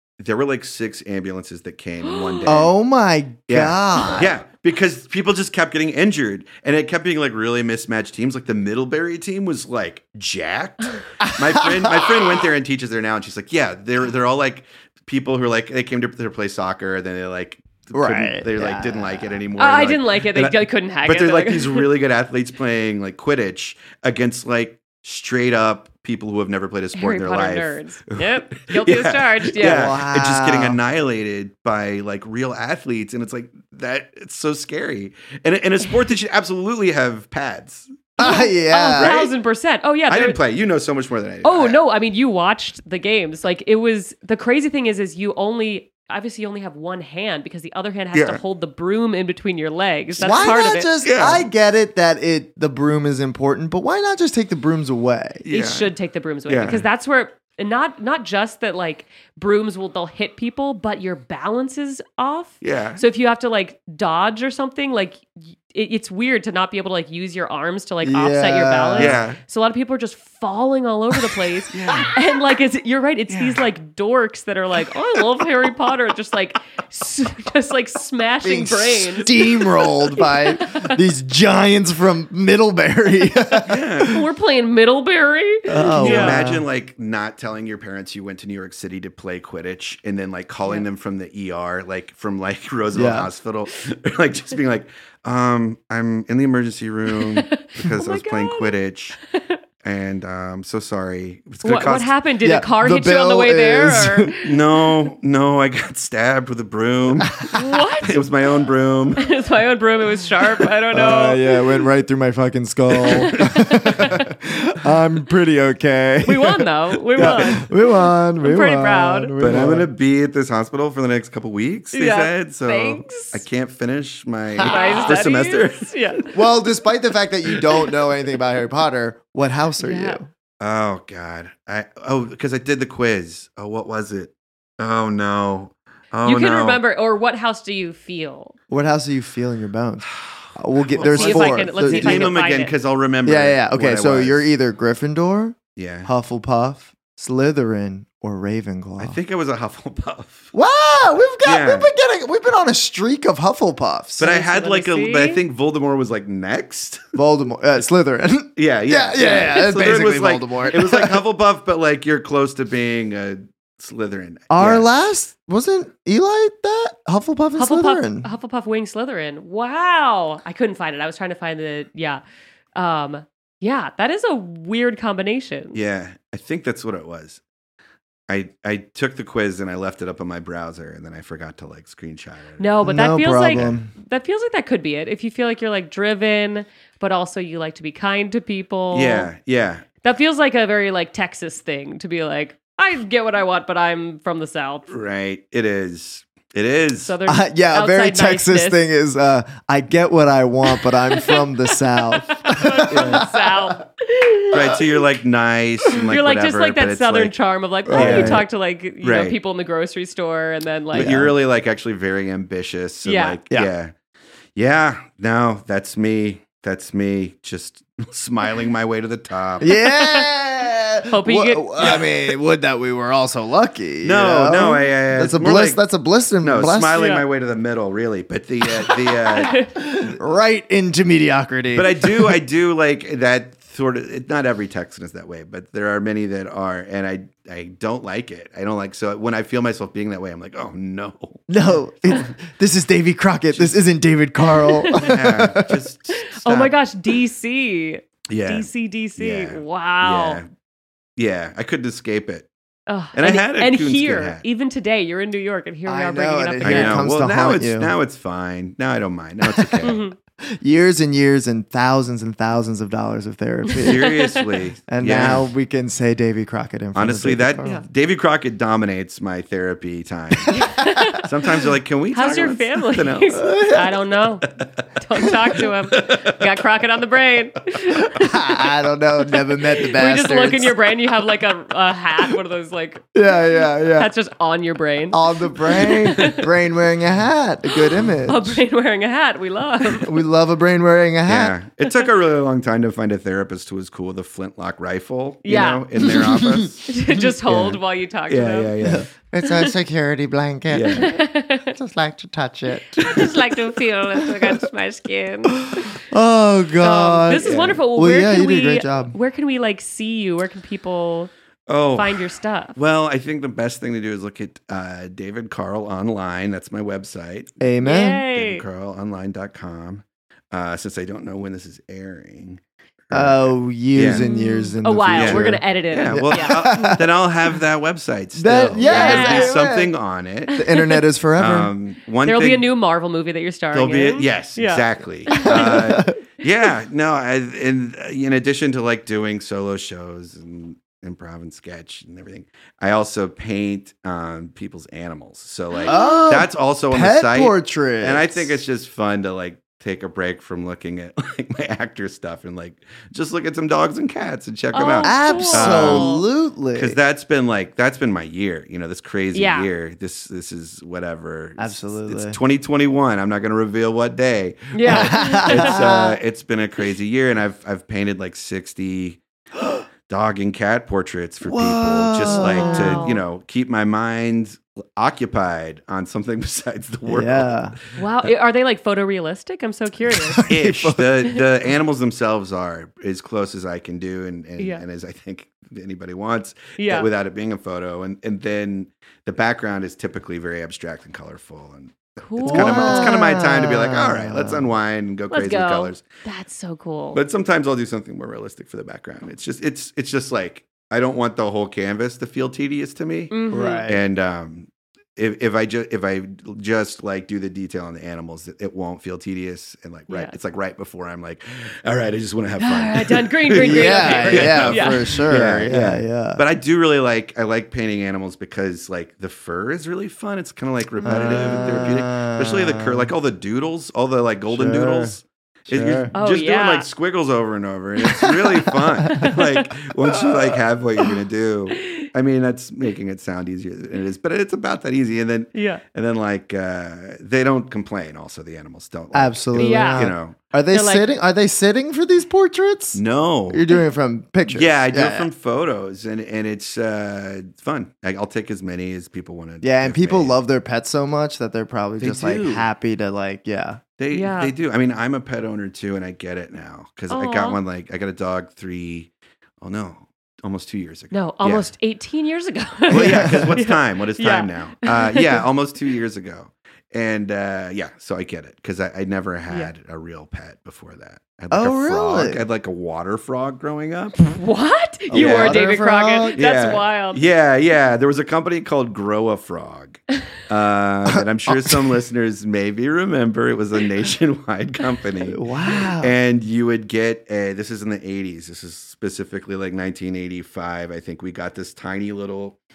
there were like six ambulances that came in one day. Oh my Yeah. god. yeah, because people just kept getting injured, and it kept being like really mismatched teams. Like the Middlebury team was like jacked. My friend, my friend went there and teaches there now, and she's like, yeah, they're they're all like people who are like they came to to play soccer, and then they like. couldn't- Right, They like yeah. didn't like it anymore. Uh, I Like, didn't like it. They and I- couldn't hack but it. they're like these really good athletes playing like Quidditch against like straight up people who have never played a sport Harry in their Potter life. nerds. Yep, guilty as Yeah. charged. Yeah. Yeah, and just getting Wow. annihilated by like real athletes, and it's like that. It's so scary, and in a sport that should absolutely have pads. Ah, yeah. A thousand percent. Oh yeah. I there- didn't play. You know so much more than I did. Oh no, I mean you watched the games. Like it was the crazy thing is is you only obviously you only have one hand because the other hand has to Yeah. hold the broom in between your legs. That's why part not of it. just? Yeah. I get it that it the broom is important, but why not just take the brooms away? It should take the brooms away Yeah. because that's where and not not just that like brooms will they'll hit people, but your balance is off. Yeah. So if you have to like dodge or something, like y- it, it's weird to not be able to like use your arms to like offset your Yeah. balance. Yeah. So a lot of people are just falling all over the place. And like it's you're right, it's these like dorks that are like, "Oh, I love Harry Potter," just like s- just like Being smashing brains. steamrolled by these giants from Middlebury. We're playing Middlebury. oh, Can you Yeah. imagine like not telling your parents you went to New York City to play Quidditch and then like calling them from the ER, like from like Roosevelt Yeah. Hospital, like just being like, um, I'm in the emergency room because Oh I was my playing God. Quidditch. And um, so sorry. It's What, what happened? Did Yeah, a car the hit you on the bill way there? Or? is- No, no, I got stabbed with a broom. What? it was my own broom. it's my own broom. It was sharp. I don't know. Uh, yeah, it went right through my fucking skull. I'm pretty okay. We won though. We won. We won. We pretty won, proud. we But I'm won. gonna be at this hospital for the next couple weeks. They Yeah, said so. thanks. I can't finish my My first studies. semester. Yeah. Well, despite the fact that you don't know anything about Harry Potter, what house are Yeah. you? Oh God! I oh because I did the quiz. Oh, what was it? Oh no! Oh you can no. remember. Or what house do you feel? What house do you feel in your bones? Uh, We'll get. There's see if I four. can- let's There- see if I Name can them find again it. because I'll remember. yeah, yeah. Okay, what I so was. you're e- either Gryffindor, yeah. Hufflepuff, Slytherin, or Ravenclaw. I think I was a Hufflepuff, Wow, we've got Yeah. we've been getting we've been on a streak of Hufflepuffs. but I Let me see, had let like me a. But see. I think Voldemort was like next. Voldemort, uh, Slytherin. yeah, Yeah, yeah, yeah, yeah, that's Slytherin basically was like, Voldemort. It was like Hufflepuff, but like you're close to being a Slytherin. Our Yeah. last wasn't Eli that Hufflepuff and Hufflepuff, Slytherin. Hufflepuff Wing Slytherin. Wow. I couldn't find it. I was trying to find the yeah. Um yeah, that is a weird combination. Yeah, I think that's what it was. I I took the quiz and I left it up on my browser and then I forgot to like screenshot it. No, but that No feels problem. like that feels like that could be it. If you feel like you're like driven, but also you like to be kind to people. Yeah, yeah. That feels like a very like Texas thing to be like, I get what I want, but I'm from the South. Right. It is. It is. Southern Uh, yeah, a very outside Texas niceness. thing is uh, I get what I want, but I'm from the South. From the South. right. So you're like nice and like you're like just whatever, like but that it's, southern like- charm of like, oh, you Right. talk to like you know Right. people in the grocery store, and then like But you're really like actually very ambitious. And Yeah. Like, Yeah. yeah. Yeah. Yeah. No, that's me. That's me. Just smiling my way to the top. yeah. Hoping Wha- you get- I mean, would that we were also lucky. you No, know? no, I, I, that's a more bliss. like- that's a bliss. And no, bless smiling Yeah. my way to the middle, really. But the uh, the uh, right into mediocrity. but I do, I do like that sort of. It, not every Texan is that way, but there are many that are, and I, I don't like it. I don't like so when I feel myself being that way, I'm like, oh no, no, it- this is Davy Crockett. This isn't David Carl. yeah, just oh my stop. gosh, DC, yeah, DC, DC, Yeah. wow. yeah, yeah. I couldn't escape it. Ugh. And I had a and coonskin here, hat. even today, you're in New York, and here we I are know, bringing it and up it- Yeah, I again. it know. comes Well, to now haunt it's you. Mm-hmm. now it's fine. Now I don't mind. Now it's okay. Mhm. years and years and thousands and thousands of dollars of therapy. Seriously, And yeah. now we can say Davy Crockett in front of Honestly, Davy that Crockett. Yeah. Davy Crockett dominates my therapy time. Sometimes they're like, "Can we?" How's talk your about family? something else? I don't know. Don't talk to him. Got Crockett on the brain. I don't know. Never met the We bastards. just look in your brain. You have like a, a hat, one of those like yeah, yeah, yeah. that's just on your brain. On the brain, brain wearing a hat. A good A image. brain wearing a hat. We love. We love a brain wearing a hat. Yeah. It took a really long time to find a therapist who was cool with a flintlock rifle, you Yeah. know, in their office. just hold while you talk to Yeah, them. yeah, yeah. It's a security blanket. Yeah. I just like to touch it. just like to feel it against my skin. Oh God. Um, this is wonderful. Well, Well, where yeah, can you we? did a great job. Where can we like see you? Where can people Oh. find your stuff? Well, I think the best thing to do is look at uh, David Carl online. That's my website, Amen. Yay. davidcarlonline.com. Uh, since I don't know when this is airing. Oh, years Yeah. and years and Oh wow, future. we're gonna edit it. Yeah, well, uh, I'll- then I'll have that website still. That- yes, There'll I be will. something on it. The internet is forever. Um, one There'll be a thing- new Marvel movie that you're starring There'll be a, in. yes, Yeah. exactly. Uh, yeah, no, I, and uh, in addition to like doing solo shows and improv and sketch and everything, I also paint um, people's animals. So like Oh, that's also on the pet site. portrait. And I think it's just fun to like take a break from looking at like my actor stuff and like just look at some dogs and cats and check them Oh, out. absolutely uh, because that's been like that's been my year you know this crazy Yeah. year this this is whatever It's- it's, Absolutely. 2021 i'm not going to reveal what day Yeah. it's uh it's been a crazy year and i've i've painted like 60 dog and cat portraits for people just like Wow. to you know keep my mind occupied on something besides the world yeah. wow. Are they like photorealistic? I'm so curious. ish the the animals themselves are as close as i can do and and, Yeah. and as i think anybody wants Yeah. without it being a photo. And and then the background is typically very abstract and colorful. And cool. it's kind of it's kind of my time to be like, all right, let's unwind and go Let's crazy go. with colors. That's so cool. But sometimes I'll do something more realistic for the background. It's just it's it's just like I don't want the whole canvas to feel tedious to me. Mhm. And um if, if I just if I just like do the detail on the animals, it, it won't feel tedious and like right. Yeah. It's like right before I'm like, all right, I just want to have All fun. right, done. Green, green, green. yeah, okay, yeah, yeah. for sure. Yeah, Yeah, yeah. yeah. But I do really like I like painting animals because like the fur is really fun. It's kind of like repetitive and therapeutic, especially the cur like all the doodles, all the like golden Sure. doodles. It- Sure. You're Oh, just yeah. doing like squiggles over and over, and it's really fun. like once you like have what you're gonna do. I mean, that's making it sound easier than it is, but it's about that easy. And then Yeah. and then like uh, they don't complain. Also, the animals don't. Like, Absolutely. Yeah. Yeah. You know. Are they They're like- sitting? Are they sitting for these portraits? No. You're doing it from pictures. Yeah, I do it from photos, and and it's uh, fun. I, I'll take as many as people want to. Yeah, and people love their pets so much that they're probably They just do. like happy to like, yeah. They Yeah. they do. I mean, I'm a pet owner too, and I get it now because I Aw. got one. Like I got a dog three, oh no, almost two years ago. No, almost 18 years ago. Well, yeah, because what's time? What is time Yeah. now? Uh, yeah, almost two years ago, and uh, yeah, so I get it because I, I never had a real pet before that. I had like Oh, a frog. really? I had like a water frog growing up. What? You yeah. were Water David Crockett. frog? That's Yeah. wild. Yeah, yeah. There was a company called Grow a Frog uh, that I'm sure some listeners maybe remember. It was a nationwide company. Wow. And you would get a, this is in the 80s. This is specifically like 1985. I think we got this tiny little